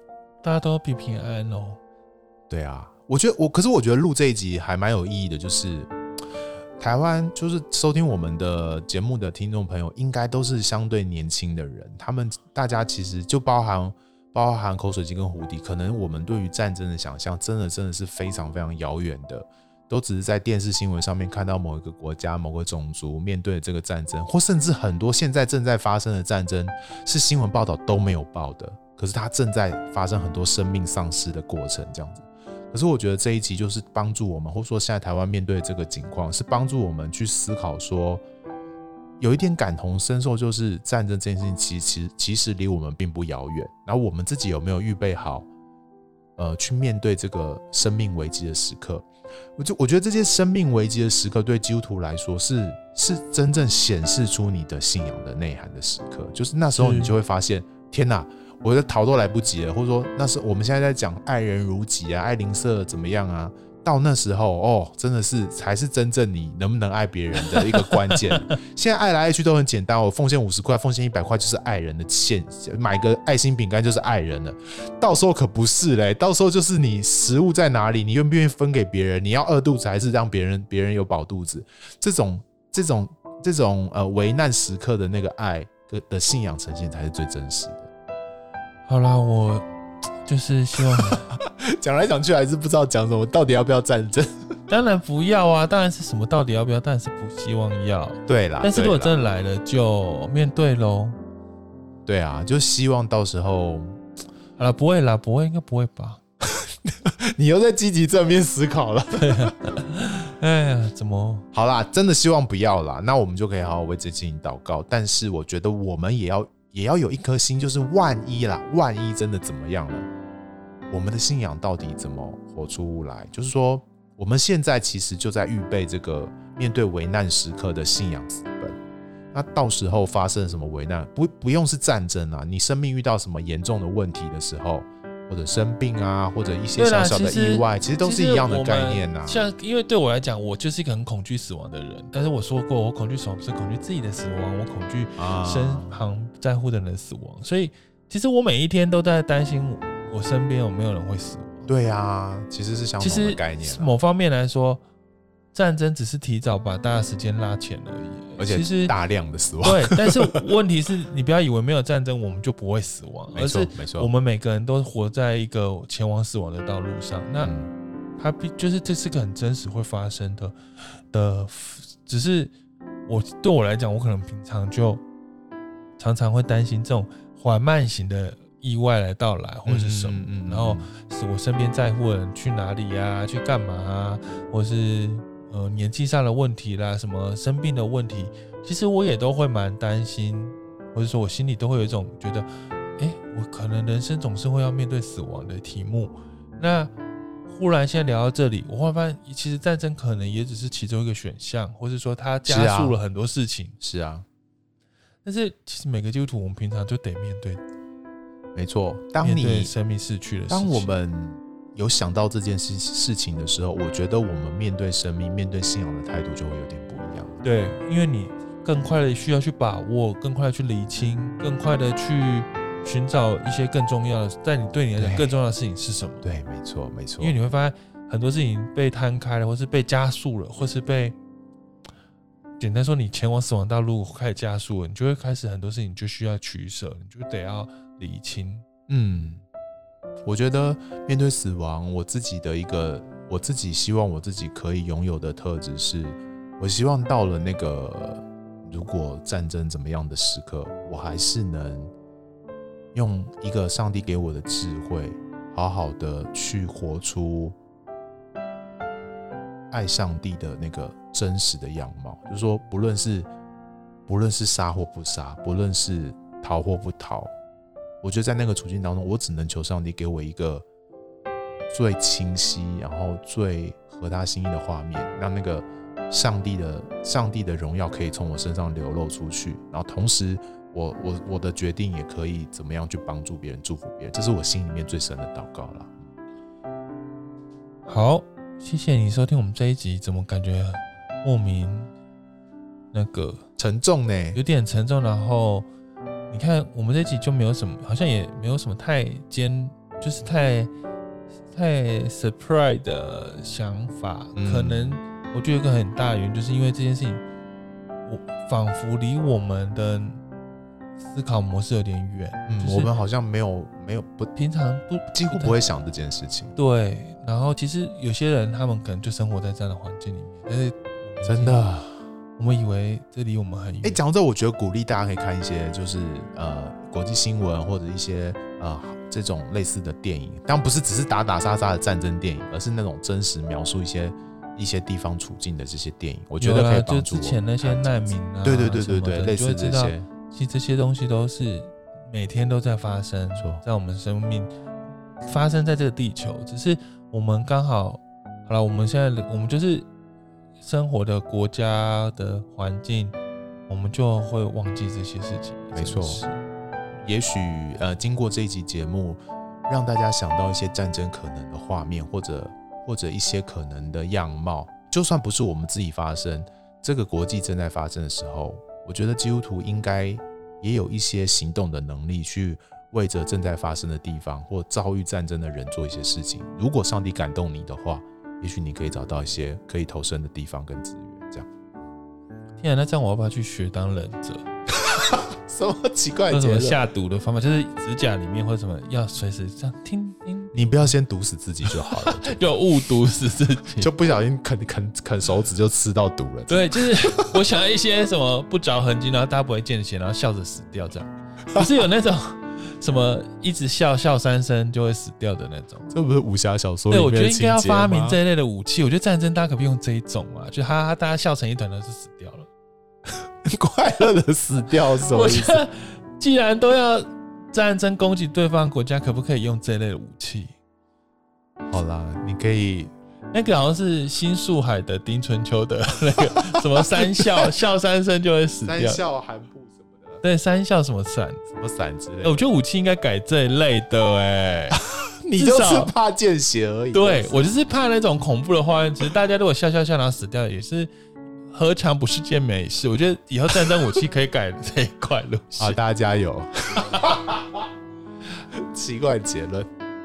大家都平平安安哦。对啊，我觉得我，可是我觉得录这一集还蛮有意义的，就是台湾就是收听我们的节目的听众朋友，应该都是相对年轻的人，他们大家其实就包含包含口水鸡跟胡迪，可能我们对于战争的想象，真的真的是非常非常遥远的。都只是在电视新闻上面看到某一个国家、某个种族面对这个战争，或甚至很多现在正在发生的战争，是新闻报道都没有报的，可是它正在发生很多生命丧失的过程，这样子。可是我觉得这一集就是帮助我们，或者说现在台湾面对这个情况，是帮助我们去思考说，有一点感同身受，就是战争这件事情其实其实离我们并不遥远。然后我们自己有没有预备好，呃，去面对这个生命危机的时刻？我就我觉得这些生命危机的时刻，对基督徒来说是是真正显示出你的信仰的内涵的时刻。就是那时候你是就会发现，天哪！我的逃都来不及了，或者说那是我们现在在讲爱人如己啊，爱邻舍怎么样啊？到那时候哦，真的是才是真正你能不能爱别人的一个关键。现在爱来爱去都很简单，我哦奉献五十块，奉献一百块就是爱人的现，买个爱心饼干就是爱人了。到时候可不是嘞，到时候就是你食物在哪里，你愿不愿意分给别人？你要饿肚子还是让别人别人有饱肚子？这种这种这种呃危难时刻的那个爱的的信仰呈现才是最真实的。好啦，我就是希望， 讲来讲去还是不知道讲什么，到底要不要战争？当然不要啊，当然是什么到底要不要，当然是不希望要。对啦，但是如果对啦真的来了，就面对喽。对啊，就希望到时候好了，不会啦，不会，应该不会吧？你又在积极正面思考了。哎呀，怎么？好啦，真的希望不要啦，那我们就可以好好为这件事情祷告。但是我觉得我们也要也要有一颗心，就是万一啦，万一真的怎么样了，我们的信仰到底怎么活出来？就是说，我们现在其实就在预备这个面对危难时刻的信仰资本。那到时候发生什么危难，不不用是战争啊，你生命遇到什么严重的问题的时候，或者生病啊，或者一些对啦小小的其实意外，其实都是一样的概念啊呐、其实我们像因为对我来讲，我就是一个很恐惧死亡的人。但是我说过，我恐惧死亡不是恐惧自己的死亡，我恐惧啊。身旁在乎的人的死亡。所以其实我每一天都在担心我我身边有没有人会死亡。对啊，其实是相其同的实概念啊、某方面来说，战争只是提早把大家时间拉前而已。而且其实大量的死亡，对，但是问题是你不要以为没有战争我们就不会死亡，没而错是没错。我们每个人都活在一个前往死亡的道路上。那嗯它必就是这是个很真实会发生的的，只是我对我来讲，我可能平常就常常会担心这种缓慢型的意外来到来或者是什么，嗯嗯嗯然后是我身边在乎的人去哪里呀、去干嘛啊，或是呃年纪上的问题啦，什么生病的问题，其实我也都会蛮担心，或者说我心里都会有一种觉得，哎，我可能人生总是会要面对死亡的题目。那忽然现在聊到这里，我会发现，其实战争可能也只是其中一个选项，或是说它是加啊速了很多事情。是啊，但是其实每个基督徒，我们平常就得面对没错。当面对你生命逝去的事情。当我们有想到这件事事情的时候，我觉得我们面对生命、面对信仰的态度就会有点不一样。对，因为你更快的需要去把握，更快的去理清，更快的去寻找一些更重要的，在你对你来讲对更重要的事情是什么？对，没错，没错，因为你会发现很多事情被摊开了，或是被加速了，或是被简单说你前往死亡大路开始加速了，你就会开始很多事情就需要取舍，你就得要理清。嗯，我觉得面对死亡，我自己的一个我自己希望我自己可以拥有的特质是，我希望到了那个如果战争怎么样的时刻，我还是能用一个上帝给我的智慧，好好的去活出爱上帝的那个真实的样貌，就是说，不论是不论是杀或不杀，不论是逃或不逃，我觉得在那个处境当中，我只能求上帝给我一个最清晰，然后最合他心意的画面，让那个上帝的上帝的荣耀可以从我身上流露出去，然后同时我我我的决定也可以怎么样去帮助别人、祝福别人，这是我心里面最深的祷告啦。好，谢谢你收听我们这一集，怎么感觉莫名那个沉重呢，有点沉重？然后你看我们这一集就没有什么，好像也没有什么太尖，就是太太 surprise 的想法。嗯可能我觉得有一个很大的原因，就是因为这件事情，我仿佛离我们的思考模式有点远。嗯，就是我们好像没有没有不平常不几乎不会想这件事情，对，然后其实有些人他们可能就生活在这样的环境里面，但是我们真的。我们以为这离我们很远。哎、讲到这，我觉得鼓励大家可以看一些，就是呃国际新闻或者一些呃这种类似的电影，当然不是只是打打杀杀的战争电影，而是那种真实描述一些一些地方处境的这些电影，我我觉得可以啊就帮助之我前那些看这难样子民啊，对对对什么的对对，你类就似会这知道些，其实这些东西都是每天都在发生错，在我们生命发生在这个地球，只是我们刚好好了，我们现在的我们就是生活的国家的环境，我们就会忘记这些事情。没错真是也许呃，经过这一集节目，让大家想到一些战争可能的画面，或者或者一些可能的样貌，就算不是我们自己发生，这个国际正在发生的时候，我觉得基督徒应该也有一些行动的能力，去为着正在发生的地方或遭遇战争的人做一些事情。如果上帝感动你的话，也许你可以找到一些可以投身的地方跟资源。这样天啊，那这样我要不要去学当忍者？什么奇 怪用的什结么论？下毒的方法？就是指甲里面或者什么，要随时这样听听，你不要先毒死自己就好了。就误毒死自己。就不小心啃啃啃手指就吃到毒了。嗯对，就是我想要一些什么不着痕迹，然后大家不会见血，然后笑着死掉这样。不是有那种什么一直笑笑三声就会死掉的那种？这不是武侠小说里对，我面觉的得情应节该吗要发明 这一类的武器。我觉得战争大家可不用这一种啊，就哈哈，大家笑成一团都是死掉了。快乐的死掉是什么我意觉思？得既然都要战争攻击对方国家，可不可以用这一类的武器？好啦，你可以那个好像是新宿海的丁春秋的 那个什么三笑，笑三声就会死掉。笑含步什么的，对，三笑什么散？什么伞之类哎我觉得武器应该改这一类的哎、你就是至少怕见血而已。 对我就是怕那种恐怖的画面，其实大家如果笑笑笑然后死掉也是何尝不是件美事？我觉得以后战争武器可以改 这一块路好，线。大家加油。 奇怪的结论。